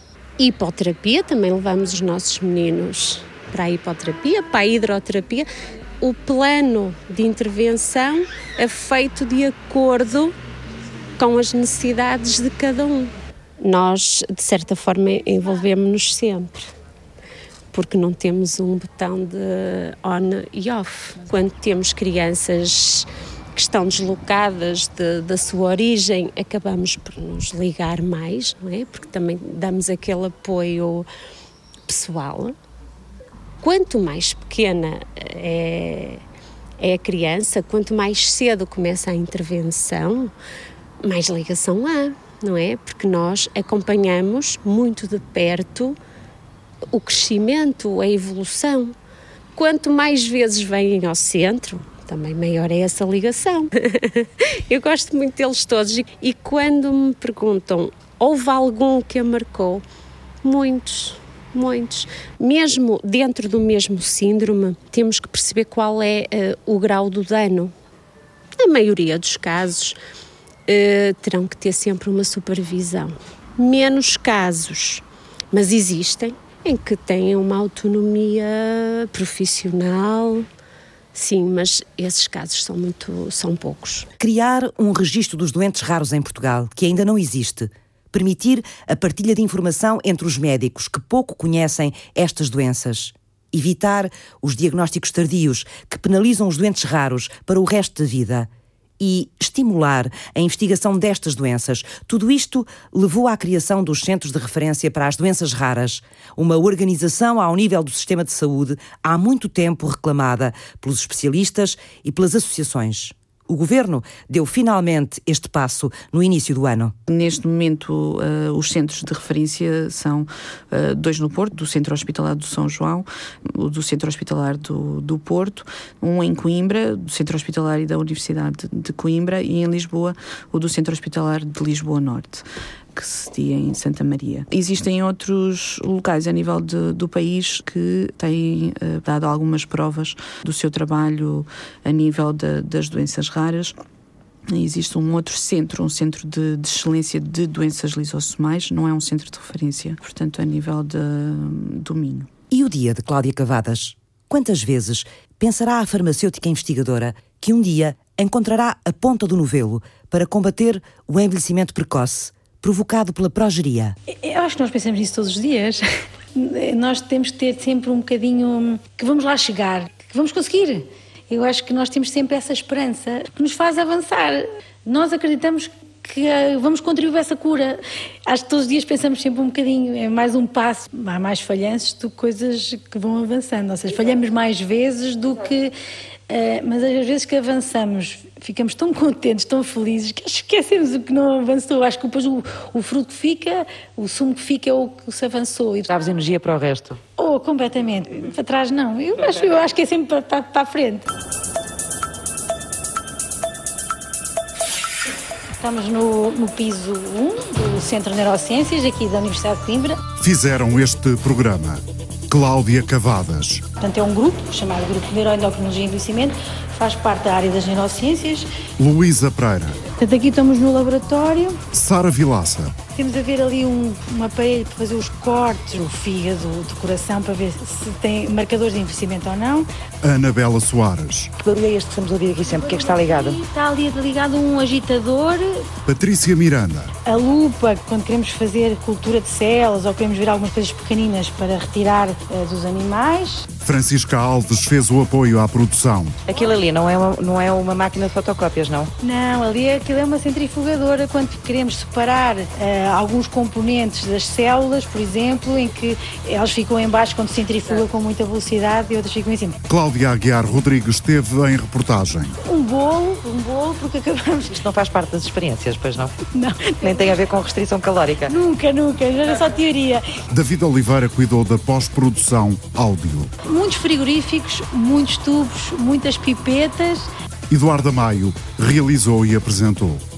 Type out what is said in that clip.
Hipoterapia, também levamos os nossos meninos para a hipoterapia, para a hidroterapia, o plano de intervenção é feito de acordo com as necessidades de cada um. Nós, de certa forma, envolvemos-nos sempre, porque não temos um botão de on e off. Quando temos crianças que estão deslocadas de, da sua origem, acabamos por nos ligar mais, não é? Porque também damos aquele apoio pessoal quanto mais pequena é, é a criança, quanto mais cedo começa a intervenção, mais ligação há, não é? Porque nós acompanhamos muito de perto o crescimento, a evolução. Quanto mais vezes vêm ao centro, também maior é essa ligação. Eu gosto muito deles todos e quando me perguntam, houve algum que a marcou? Muitos Muitos. Mesmo dentro do mesmo síndrome, temos que perceber qual é uh, o grau do dano. Na maioria dos casos, uh, terão que ter sempre uma supervisão. Menos casos, mas existem, em que têm uma autonomia profissional, Sim, mas esses casos são muito são poucos. Criar um registro dos doentes raros em Portugal, que ainda não existe, permitir a partilha de informação entre os médicos que pouco conhecem estas doenças. Evitar os diagnósticos tardios que penalizam os doentes raros para o resto da vida. E estimular a investigação destas doenças. Tudo isto levou à criação dos Centros de Referência para as Doenças Raras, uma organização ao nível do sistema de saúde há muito tempo reclamada pelos especialistas e pelas associações. O governo deu finalmente este passo no início do ano. Neste momento, uh, os centros de referência são uh, dois no Porto, do Centro Hospitalar do São João, do Centro Hospitalar do, do Porto, um em Coimbra, do Centro Hospitalar e da Universidade de Coimbra, e em Lisboa, o do Centro Hospitalar de Lisboa Norte que se dia em Santa Maria. Existem outros locais a nível de, do país que têm uh, dado algumas provas do seu trabalho a nível de, das doenças raras. Existe um outro centro, um centro de, de, excelência de doenças lisossomais, não é um centro de referência, portanto, a nível de, do Minho. E o dia de Cláudia Cavadas? Quantas vezes pensará a farmacêutica investigadora que um dia encontrará a ponta do novelo para combater o envelhecimento precoce provocado pela progeria? Eu acho que nós pensamos nisso todos os dias. nós temos que ter sempre um bocadinho que vamos lá chegar, que vamos conseguir. Eu acho que nós temos sempre essa esperança que nos faz avançar. Nós acreditamos que eh, vamos contribuir a essa cura. Acho que todos os dias pensamos sempre um bocadinho, é mais um passo, há mais falhanços do que coisas que vão avançando. Ou seja, falhamos mais vezes do que Uh, mas às vezes que avançamos, ficamos tão contentes, tão felizes, que esquecemos o que não avançou. Acho que depois o, o fruto que fica, o sumo que fica é o que se avançou. Daves energia para o resto? Oh, completamente. Para trás não. Eu acho, eu acho que é sempre para, para, para a frente. Estamos no, no piso 1 do Centro de Neurociências, aqui da Universidade de Coimbra. Fizeram este programa Cláudia Cavadas. Portanto, é um grupo chamado Grupo Neuroendocrinologia e Envelhecimento, faz parte da área das neurociências. Luísa Pereira. Portanto, aqui estamos no laboratório. Sara Vilaça. Temos a ver ali um, um aparelho para fazer os cortes do fígado, do coração, para ver se tem marcadores de envelhecimento ou não. Anabela Soares. Que barulho é este que estamos a ouvir aqui sempre? O que é que está ligado? Está ali ligado um agitador. Patrícia Miranda. A lupa, quando queremos fazer cultura de células ou queremos ver algumas coisas pequeninas para retirar uh, dos animais. Francisca Alves fez o apoio à produção. Aquilo ali não é uma, não é uma máquina de fotocópias, não? Não, ali aquilo é uma centrifugadora quando queremos separar uh, alguns componentes das células, por exemplo, em que elas ficam em baixo quando se centrifuga com muita velocidade e outras ficam em cima. Cláudia Aguiar Rodrigues esteve em reportagem. Um bolo, um bolo, porque acabamos. Isto não faz parte das experiências, pois não? Não. Nem tem a ver com restrição calórica. Nunca, nunca, já era só teoria. David Oliveira cuidou da pós-produção áudio. Muitos frigoríficos, muitos tubos, muitas pipetas. Eduardo Maio realizou e apresentou.